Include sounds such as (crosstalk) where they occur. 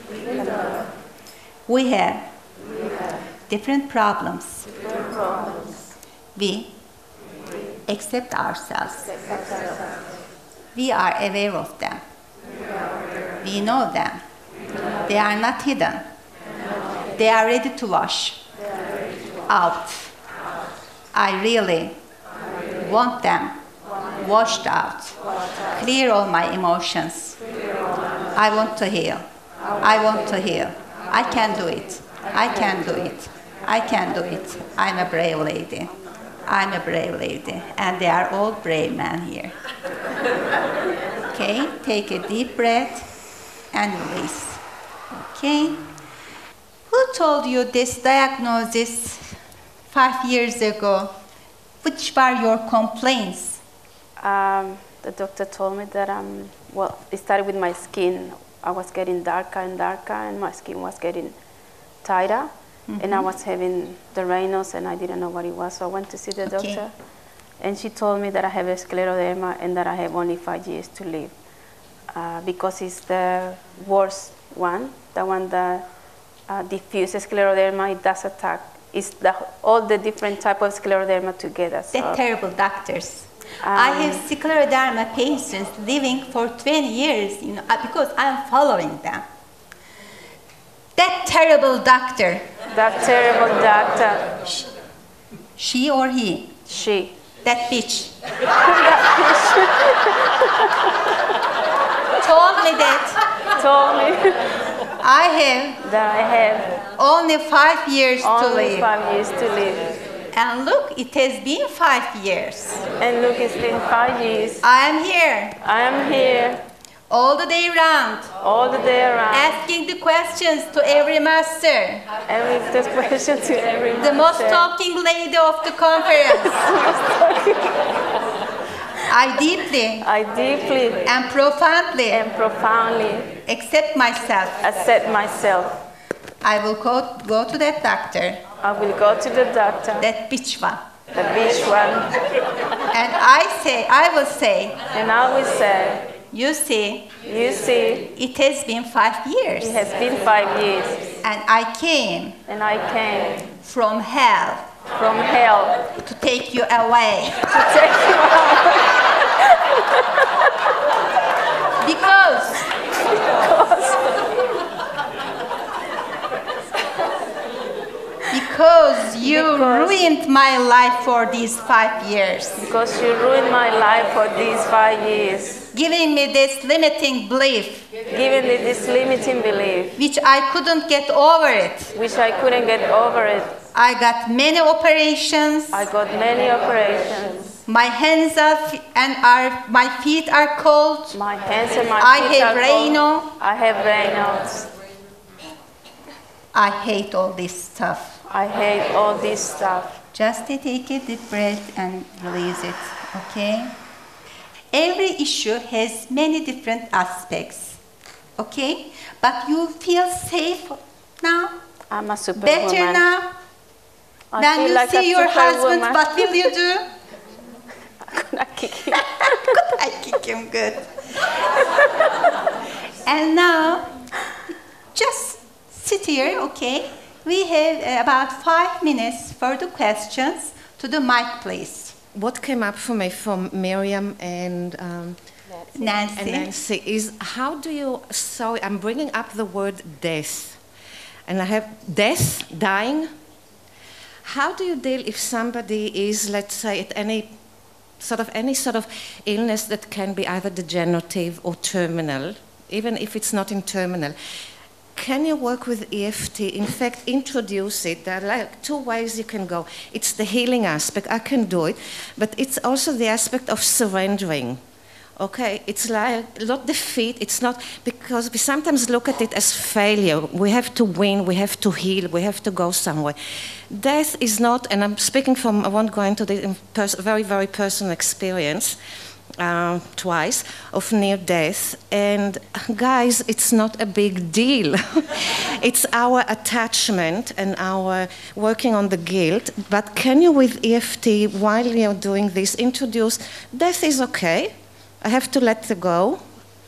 we have different problems, we accept ourselves. We are aware of them. We know them. They are not hidden. They are ready to wash out. I really want them washed out. Clear all my emotions. I want to heal. I want to heal. I can do it. I can do it. I can do it. I'm a brave lady. I'm a brave lady. And they are all brave men here. Okay, take a deep breath and release. Okay. Who told you this diagnosis five years ago? Which were your complaints? Um, the doctor told me that um, well, it started with my skin. I was getting darker and darker, and my skin was getting tighter, and I was having the Raynaud's, and I didn't know what it was. So I went to see the Okay. doctor, and she told me that I have a scleroderma and that I have only five years to live, uh, because it's the worst one, the one that uh, diffuse scleroderma. It does attack. It's the, all the different type of scleroderma together. So. They're terrible doctors. I have scleroderma patients living for 20 years you know, uh, because I'm following them. That terrible doctor, That terrible doctor, she or he, she. that bitch, (laughs) told me that told me I have that I have only five years to live. only five years to live. And look, it has been five years. And look, it's been five years. I am here I am here all the day round, all the day around. asking the questions to every master. Every this question to every master. The most talking lady of the conference. (laughs) I deeply I deeply and profoundly and profoundly accept myself. accept myself. I will go, go to that doctor, I will go to the doctor, that bitch one. the bitch one, And I say, I will say, and I will say, you see, you see, it has been five years. it has been five years, And I came and I came from hell from hell to take you away. to take you out Because because you Because- ruined my life for these five years, because you ruined my life for these five years, giving me this limiting belief, giving me this limiting belief, which I couldn't get over it. which I couldn't get over it. I got many operations. I got many operations. My hands are and are my feet are cold. My hands and my I feet have are cold. I have Raynaud's. I hate all this stuff. I hate all this stuff. Just take a deep breath and release it, okay? Every issue has many different aspects, okay? But you feel safe now, I'm a superwoman. better now. I when you like see your husband, superwoman. what will you do? (laughs) (laughs) I kick him. (laughs) I kick him good. and now, here, okay? We have uh, about five minutes for the questions. To the mic, please. What came up for me from Miriam and, um, Nancy. and Nancy is how do you, so I'm bringing up the word death. And I have death, dying. How do you deal if somebody is, let's say, at any sort of any sort of illness that can be either degenerative or terminal, even if it's not in terminal? Can you work with EFT? In fact, introduce it. There are like two ways you can go. It's the healing aspect, I can do it, but it's also the aspect of surrendering. Okay, it's like not defeat. It's not because we sometimes look at it as failure. We have to win. We have to heal. We have to go somewhere. Death is not, and I'm speaking from. I won't go into the very, very personal experience uh, twice of near death. And guys, it's not a big deal. (laughs) it's our attachment and our working on the guilt. But can you, with EFT, while you're doing this, introduce death is okay. I have to let it go.